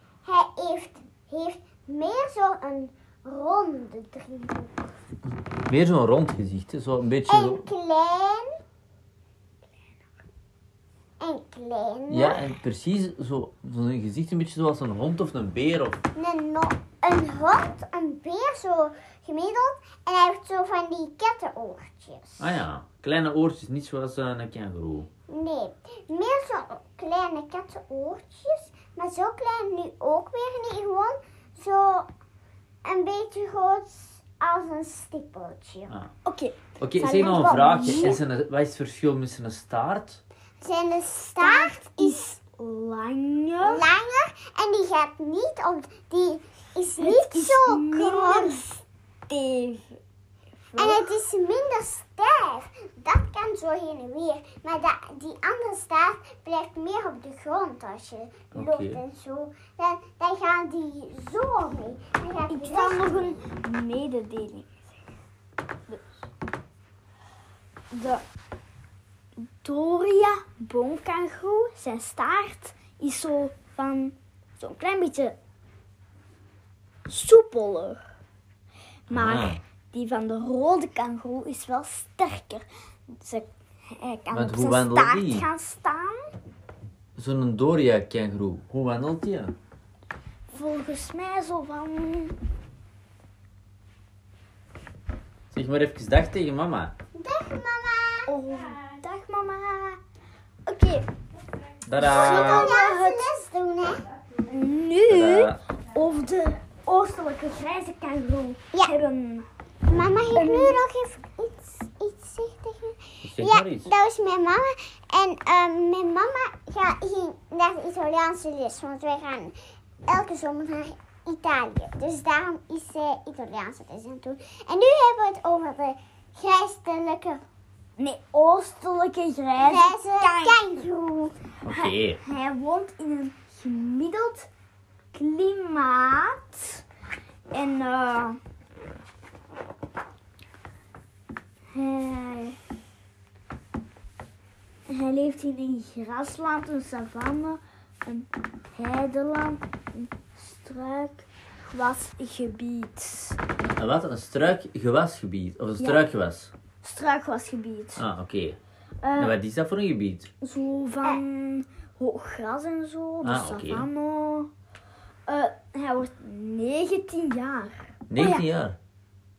Hij heeft, heeft meer zo'n ronde driehoek. Meer zo'n rond gezicht, hè, zo een beetje En zo. klein. En klein. Eh. Ja, en precies zo- zo'n gezicht, een beetje zoals een hond of een beer. Of... een, no- een hond, een beer zo gemiddeld. En hij heeft zo van die kettenoortjes. Ah ja, kleine oortjes, niet zoals eh, een kangoeroe. Nee, meer zo kleine kettenoortjes. Maar zo klein nu ook weer niet. Gewoon zo een beetje groot als een stippeltje. Ah. Oké, Oké, Zal zeg ik nog een wat vraagje. meer? Is een, wat is het verschil met een staart? Zijn de staart is is langer. langer en die gaat niet om. Die is Het niet is zo minder krom. stevig. En het is minder stijf. Dat kan zo heen en weer. Maar dat- die andere staart blijft meer op de grond als je loopt Oké. en zo. Dan, dan gaan die zo mee. Dan gaat Ik die zal weg. nog een mededeling zeggen. Dus, de Doria boomkangoeroe, zijn staart is zo van zo'n klein beetje soepeler. Maar Ah. die van de rode kangoeroe is wel sterker. Ze, hij kan Want op hoe zijn wandelt staart die? gaan staan. Zo'n Doria kangoeroe, hoe wandelt die? Volgens mij zo van Zeg maar even dag tegen mama. Dag mama. Oh, dag mama. Oké, Tada! Ja, ze les doen hè. nu Tada. of de oostelijke grijze kangoeroe Ja. hebben. Mama heeft nu nog even iets, iets zeggen tegen me. Zeg ja, maar iets. dat is mijn mama. En ehm, mijn mama gaat ging naar de Italiaanse les, want wij gaan elke zomer naar Italië. Dus daarom is ze Italiaanse les aan het doen. En nu hebben we het over de grijstelijke, Nee, oostelijke grijze, grijze kangoeroe. kangoeroe. Oké. Hij woont in een gemiddeld klimaat. En eh, hij, hij leeft in een grasland, een savanne, een heideland, een struik, wasgebied. En wat? Een struikgewasgebied? Of een struikgewas? Struikwasgebied. Ah, oké. Eh, Oh, En wat is dat voor een gebied? Zo van hoog gras en zo, de Ah, oké. savanne. Eh, hij wordt 19 jaar. 19 jaar.